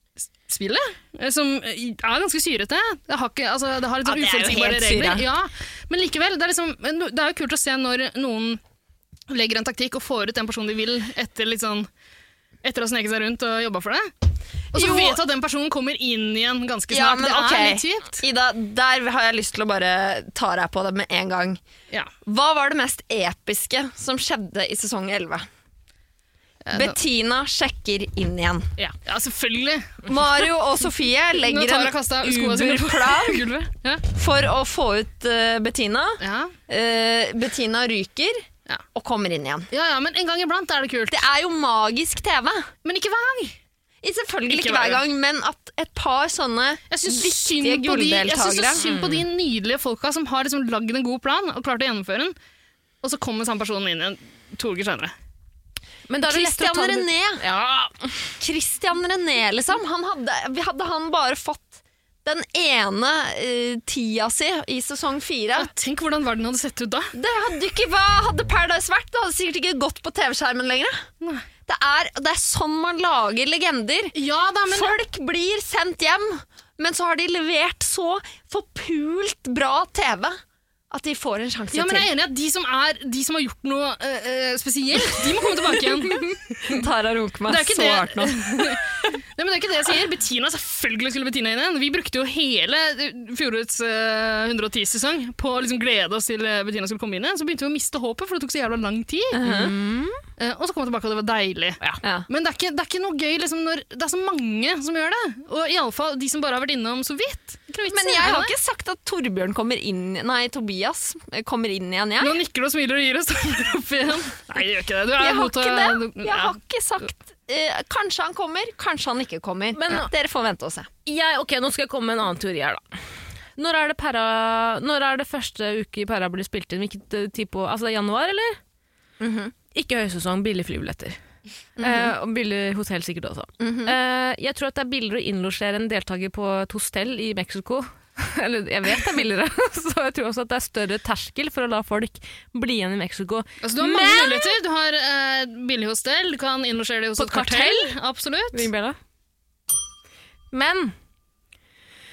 s- spillet, eh, som eh, er ganske syrete. Det har, ikke, altså, det har litt Ja, sånn det er jo uforutsigbare helt syre. regler. Ja, men likevel, det er, liksom, men det er jo kult å se når noen legger en taktikk og får ut den personen de vil, etter, litt sånn, etter å ha sneket seg rundt og jobba for det. Og så Jo. vet du at den personen kommer inn igjen ganske snart. Ja, men det er ok. litt kjipt. Ida, der har jeg lyst til å bare ta deg på det med en gang. Ja. Hva var det mest episke som skjedde i sesong 11? Eh, nå- Bettina sjekker inn igjen. Ja, ja selvfølgelig. Mario og Sofie Nå legger tar jeg kasta en skoene sine på uberplan gulvet. Ja. for å få ut eh, Bettina. Ja. Eh, Bettina ryker Ja. og kommer inn igjen. ja, ja, men en gang iblant er det kult. Det er jo magisk TV. Men ikke hver gang. I- Selvfølgelig Ikke ikke hver hver gang, men at et par sånne Jeg syns så synd viktige på de- jeg syns så gulldeltakere Mm. synd på de nydelige folka som har liksom lagd en god plan og klart å gjennomføre den, og så kommer samme personen inn igjen to uker senere. Men da er det lettere å Christian ta det- René. Christian René, liksom. Han hadde, vi hadde han bare fått den ene eh, tida si i sesong fire Ja, tenk hvordan verden hadde sett ut da. det hadde ikke, Hva hadde Paradise vært? Det hadde sikkert ikke gått på TV-skjermen lenger. Nei. Det er, det er sånn man lager legender. Ja da, men Folk blir sendt hjem, men så har de levert så forpult bra TV at de får en sjanse ja, men til. jeg er enig i at de som, er, de som har gjort noe eh, eh, spesielt, de må komme tilbake igjen. Tara runker Det er ikke det- Nei, men det er ikke det jeg sier. Bettina, selvfølgelig skulle Bettina inn igjen. Vi brukte jo hele fjorårets eh, 110-sesong på å liksom glede oss til eh, Bettina skulle komme inn igjen. Så begynte vi å miste håpet, for det tok så jævla lang tid. Eh, og så kom hun tilbake, og det var deilig. Ja. Men det er ikke, det er ikke noe gøy liksom, når det er så mange som gjør det. Og iallfall de som bare har vært innom så vidt. Det er ikke noe vits Men i jeg har det. ikke sagt at Torbjørn kommer inn Nei, Tobias eh, kommer inn igjen, Nå jeg. nikker du og smiler og gir oss tomler opp igjen. Nei, det gjør ikke det. Du er Jeg har mot ikke å- det. Jeg ja. har ikke sagt eh, Kanskje han kommer, kanskje han ikke kommer. Men- Dere får vente og se. Jeg, ok, Nå skal jeg komme med en annen teori her, da. Når er det, para, når er det første uke i Para blir spilt inn? Hvilket eh, tid på, altså det er januar, eller? Ikke høysesong, billige flybilletter. Eh, og billig hotell sikkert også. eh, jeg tror at det er billigere å innlosjere en deltaker på et hostell i Mexico. Eller jeg vet det er billigere, så jeg tror også at det er større terskel for å la folk bli igjen i Mexico. Altså, du har mange muligheter. Du har eh, billig hostell, du kan innlosjere deg hos På et et kartell? kartell. Absolutt. Ringbjella. Men